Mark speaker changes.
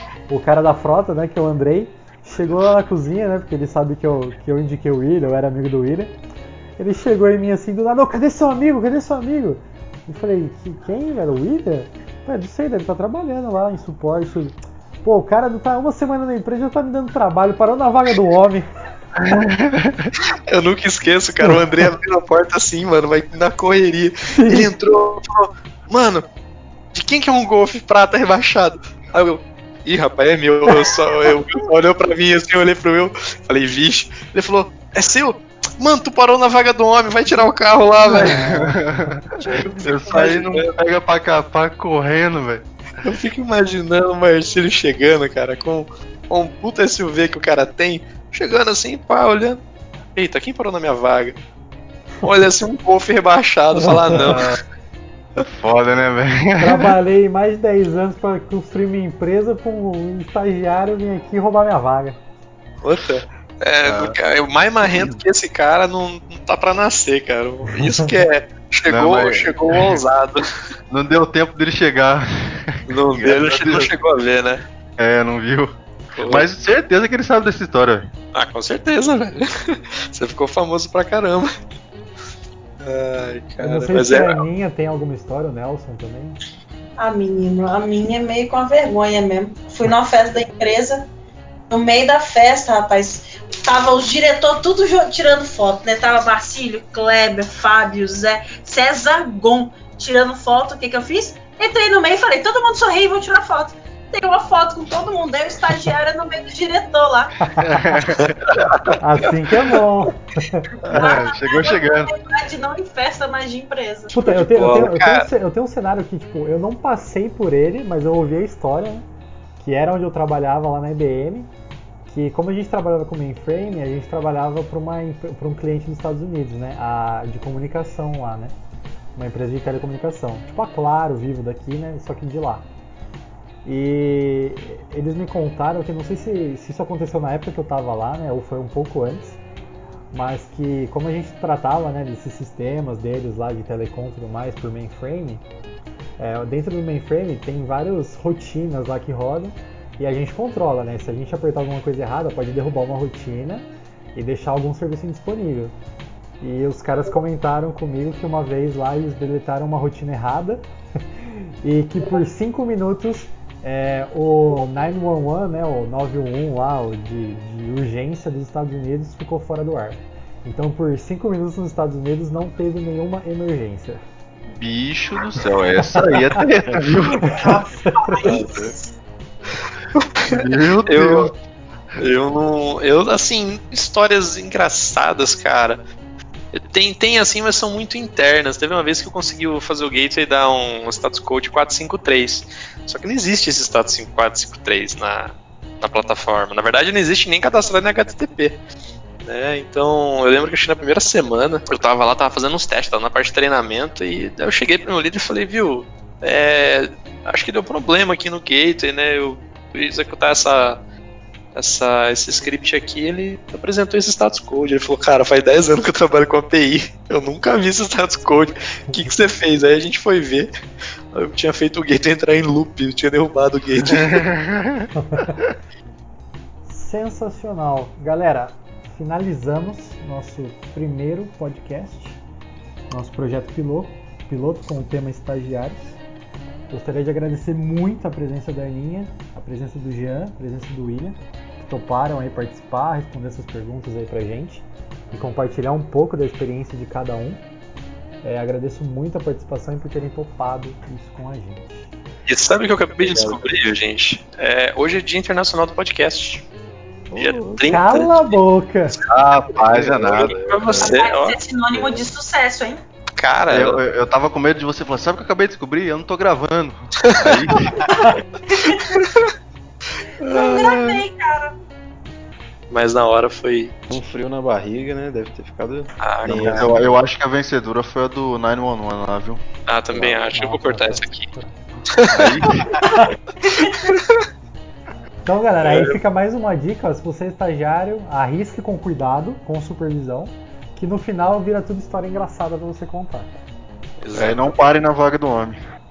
Speaker 1: O cara da frota, né, que é o Andrei chegou lá na cozinha, né? Porque ele sabe que eu, que eu indiquei o William, eu era amigo do William. Ele chegou em mim assim do nada, cadê seu amigo? Cadê seu amigo? Eu falei, que, quem? Era o William? Falei, não sei, deve estar tá trabalhando lá em suporte. Pô, o cara não tá uma semana na empresa já tá me dando trabalho, parou na vaga do homem.
Speaker 2: Eu nunca esqueço, cara. O André abriu a porta assim, mano, vai na correria. Ele entrou falou, mano, de quem que é um golfe prata rebaixado? Aí eu, Ih, rapaz, é meu. Eu só, eu, olhou pra mim assim, eu olhei pro meu. Falei, vixe. Ele falou, é seu? Mano, tu parou na vaga do homem, vai tirar o carro lá, velho.
Speaker 3: eu saí não pega pra capar correndo, velho.
Speaker 2: Eu fico imaginando o Marcelo chegando, cara, com, com um puta SUV que o cara tem, chegando assim, pá, olhando. Eita, quem parou na minha vaga? Olha assim, um golfe rebaixado, falar não.
Speaker 3: Foda, né, velho?
Speaker 1: Trabalhei mais de 10 anos para construir minha empresa com um estagiário vir aqui roubar minha vaga.
Speaker 2: Puta. É, ah. o mais marrento que esse cara não, não tá pra nascer, cara. Isso que é. Chegou, não, mas... chegou ousado.
Speaker 3: Não deu tempo dele chegar.
Speaker 2: Não, dele, não chegou a ver, né?
Speaker 3: É, não viu. Mas certeza que ele sabe dessa história. velho.
Speaker 2: Ah, com certeza, velho. Você ficou famoso pra caramba. Ai,
Speaker 1: Eu
Speaker 2: cara,
Speaker 1: não sei
Speaker 2: mas
Speaker 1: se
Speaker 2: é.
Speaker 1: a Aninha tem alguma história, o Nelson também.
Speaker 4: Ah, menino, a minha é meio com a vergonha mesmo. Fui numa festa da empresa, no meio da festa, rapaz, tava os diretores tudo tirando foto, né? Tava Marcílio, Kleber, Fábio, Zé, César Gon tirando foto. O que que eu fiz? Entrei no meio e falei, todo mundo sorri, vou tirar foto. Tem uma foto com todo mundo, eu estagiária no meio do diretor lá.
Speaker 1: Assim que é bom.
Speaker 3: É, chegou chegando.
Speaker 4: De não em festa, mas de empresa.
Speaker 1: Puta, eu tenho, eu, tenho, eu, tenho um, eu tenho um cenário que, tipo, eu não passei por ele, mas eu ouvi a história, né? Que era onde eu trabalhava lá na IBM. Que como a gente trabalhava com mainframe, a gente trabalhava para um cliente dos Estados Unidos, né? A, de comunicação lá, né? Uma empresa de telecomunicação. Tipo a Claro, Vivo daqui, né? Só que de lá. E eles me contaram que não sei se, se isso aconteceu na época que eu tava lá, né? Ou foi um pouco antes mas que como a gente tratava né, desses sistemas deles lá de telecom e tudo mais por mainframe, é, dentro do mainframe tem várias rotinas lá que rodam e a gente controla, né? Se a gente apertar alguma coisa errada, pode derrubar uma rotina e deixar algum serviço indisponível. E os caras comentaram comigo que uma vez lá eles deletaram uma rotina errada e que por 5 minutos é, o 911, né, o 911 lá, o de, de urgência dos Estados Unidos ficou fora do ar. Então por 5 minutos nos Estados Unidos não teve nenhuma emergência.
Speaker 3: Bicho do céu, essa aí é treta, viu? Meu Deus.
Speaker 2: Eu, eu não. Eu, assim, histórias engraçadas, cara. Tem, tem assim, mas são muito internas. Teve uma vez que eu consegui fazer o gateway e dar um status code 453. Só que não existe esse status 453 na, na plataforma. Na verdade, não existe nem cadastrado em HTTP. Né? Então, eu lembro que eu cheguei na primeira semana, eu tava lá, tava fazendo uns testes, tava na parte de treinamento, e eu cheguei pro meu líder e falei, viu, é, acho que deu problema aqui no gateway, né? Eu fui executar essa, essa, esse script aqui, ele apresentou esse status code. Ele falou, cara, faz 10 anos que eu trabalho com API, eu nunca vi esse status code. O que, que você fez? Aí a gente foi ver. Eu tinha feito o gateway entrar em loop, eu tinha derrubado o gateway.
Speaker 1: Sensacional. Galera, finalizamos nosso primeiro podcast, nosso projeto piloto, piloto com o tema estagiários. Gostaria de agradecer muito a presença da Aninha, a presença do Jean, a presença do William, que toparam aí participar, responder essas perguntas aí pra gente e compartilhar um pouco da experiência de cada um. É, agradeço muito a participação e por terem topado isso com a gente.
Speaker 2: E sabe o que eu acabei de descobrir, gente? É, hoje é Dia Internacional do Podcast. Dia
Speaker 1: Ô,
Speaker 2: 30
Speaker 1: Cala a boca!
Speaker 3: Rapaz, é nada.
Speaker 2: Pra você, ó,
Speaker 4: ser sinônimo de sucesso, hein?
Speaker 2: cara,
Speaker 3: Eu, eu, eu tava com medo de você falar, sabe o que eu acabei de descobrir? Eu não tô gravando.
Speaker 4: Não gravei, cara.
Speaker 2: mas na hora foi.
Speaker 5: Um frio na barriga, né? Deve ter ficado.
Speaker 2: Ah, cara.
Speaker 3: Eu, eu acho que a vencedora foi a do 911 lá, viu?
Speaker 2: Ah, também acho. Eu vou
Speaker 1: Nossa,
Speaker 2: cortar
Speaker 1: nossa.
Speaker 2: isso aqui.
Speaker 3: Aí,
Speaker 1: Então, galera,
Speaker 2: É.
Speaker 1: aí fica mais uma dica. Se você é estagiário, arrisque com cuidado, com supervisão, que no final vira tudo história engraçada pra você contar.
Speaker 3: aí não pare na vaga do homem.